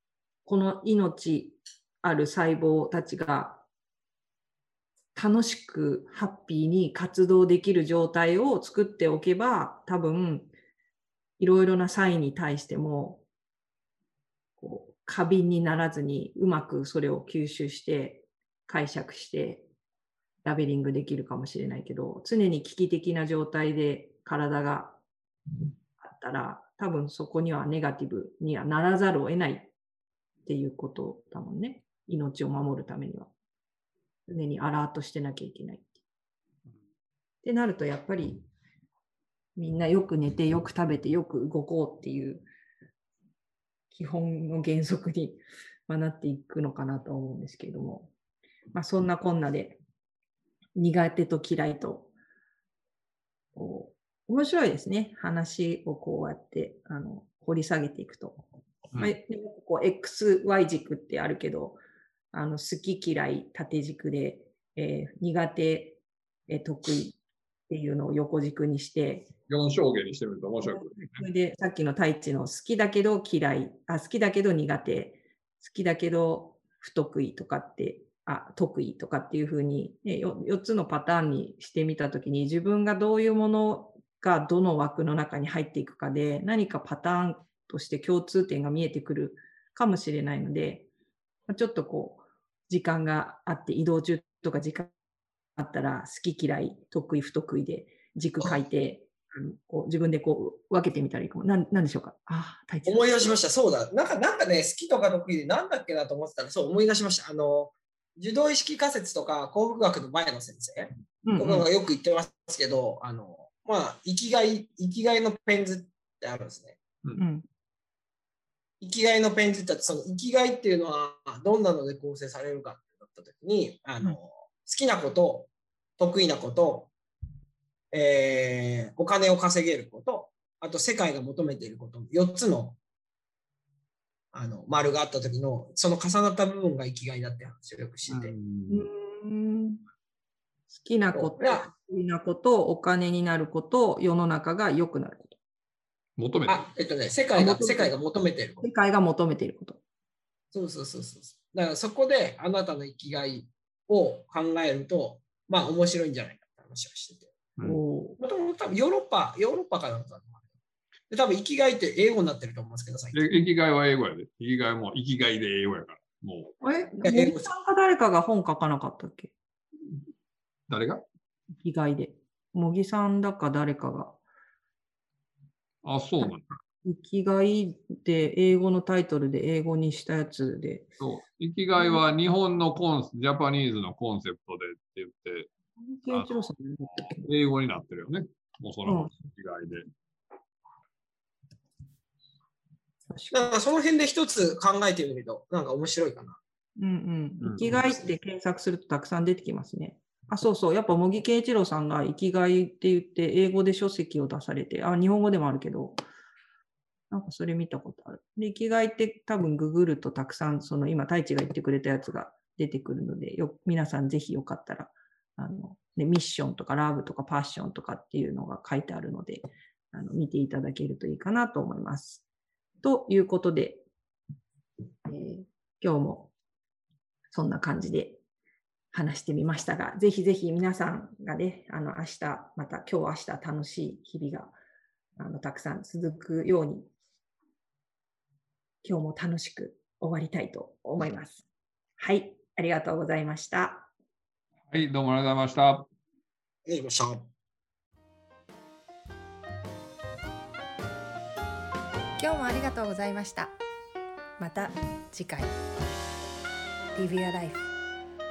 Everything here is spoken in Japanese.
この命ある細胞たちが楽しくハッピーに活動できる状態を作っておけば多分いろいろなサインに対してもこう過敏にならずにうまくそれを吸収して解釈してラベリングできるかもしれないけど常に危機的な状態で体があったら、多分そこにはネガティブにはならざるを得ない。っていうことだもんね。命を守るためには。常にアラートしてなきゃいけないって。なると、やっぱりみんなよく寝て、よく食べて、よく動こうっていう基本の原則にまなっていくのかなと思うんですけれども、まあ、そんなこんなで苦手と嫌いと面白いですね。話をこうやってあの掘り下げていくと。うんまあ、こう XY 軸ってあるけど、あの好き嫌い縦軸で、えー苦手、えー得意っていうのを横軸にして、4証言にしてみると面白いことですそね。れでさっきの太一の好きだけど嫌い、あ好きだけど苦手、好きだけど不得意とかって、あ得意とかっていうふうに、ね、よ4つのパターンにしてみたときに自分がどういうものがどの枠の中に入っていくかで何かパターンとして共通点が見えてくるかもしれないので、まあちょっとこう時間があって移動中とか時間あったら好き嫌い得意不得意で軸書いてこう自分でこう分けてみたらいいかも。なんなんでしょうか？あ思い出しました。そうだ。なんか、なんかね、好きとか得意でなんだっけなと思ってたら、そう思い出しました。あの、受動意識仮説とか、幸福学の前の先生うんうんとかがよく言ってますけど、あの、まあ、生きがい、生きがいのペンズってあるんですね。うん生きがいのペンズってあって、その生きがいっていうのはどんなので構成されるかってなった時に、あの、うん好きなこと、得意なこと、えーお金を稼げること、あと世界が求めていること、4つのあの丸があった時の、その重なった部分が生きがいだって話をよくしてて。好きなこと、好きなこと、お金になること、世の中が良くなる。求めてる。あ、えっとね、世界が、あ求めてる世界が求めていること世。界が求めていること。そうそうそうそう。だからそこであなたの生きがいを考えると、まあ面白いんじゃないかって話をしてて。もともと多分ヨーロッパ、ヨーロッパかなんかなで多分生きがいって英語になってると思うんですけど、最近。え生きがいは英語やで。生きがいも生きがいで英語やから。もう、あれや英語森さんか誰かが本書かなかったっけ？誰が？生きがいで。茂木さんだか誰かが。あ、そうなんだ。生きがいで英語のタイトルで英語にしたやつで。そう。生きがいは日本のコンス、ジャパニーズのコンセプトでって言って、英語になってるよね。もうそのうん生きがいで。確かだからその辺で一つ考えてみると、なんか面白いかな。うんうんうん。生きがいって検索するとたくさん出てきますね。あ、そうそう。やっぱ茂木慶一郎さんが生きがいって言って英語で書籍を出されて、あ、日本語でもあるけど、なんかそれ見たことある。で、生きがいって多分ググるとたくさん、その今、太一が言ってくれたやつが出てくるので、よ皆さんぜひよかったら、あの、ね、ミッションとかラブとかパッションとかっていうのが書いてあるので、あの見ていただけるといいかなと思います。ということで、えー今日もそんな感じで話してみましたが、ぜひぜひ皆さんがね、あの明日、また今日明日楽しい日々があのたくさん続くように、今日も楽しく終わりたいと思います。はい、ありがとうございました。はい、どうもありがとうございました。ありがとうございました。今日もありがとうございました。また次回。Live Your Life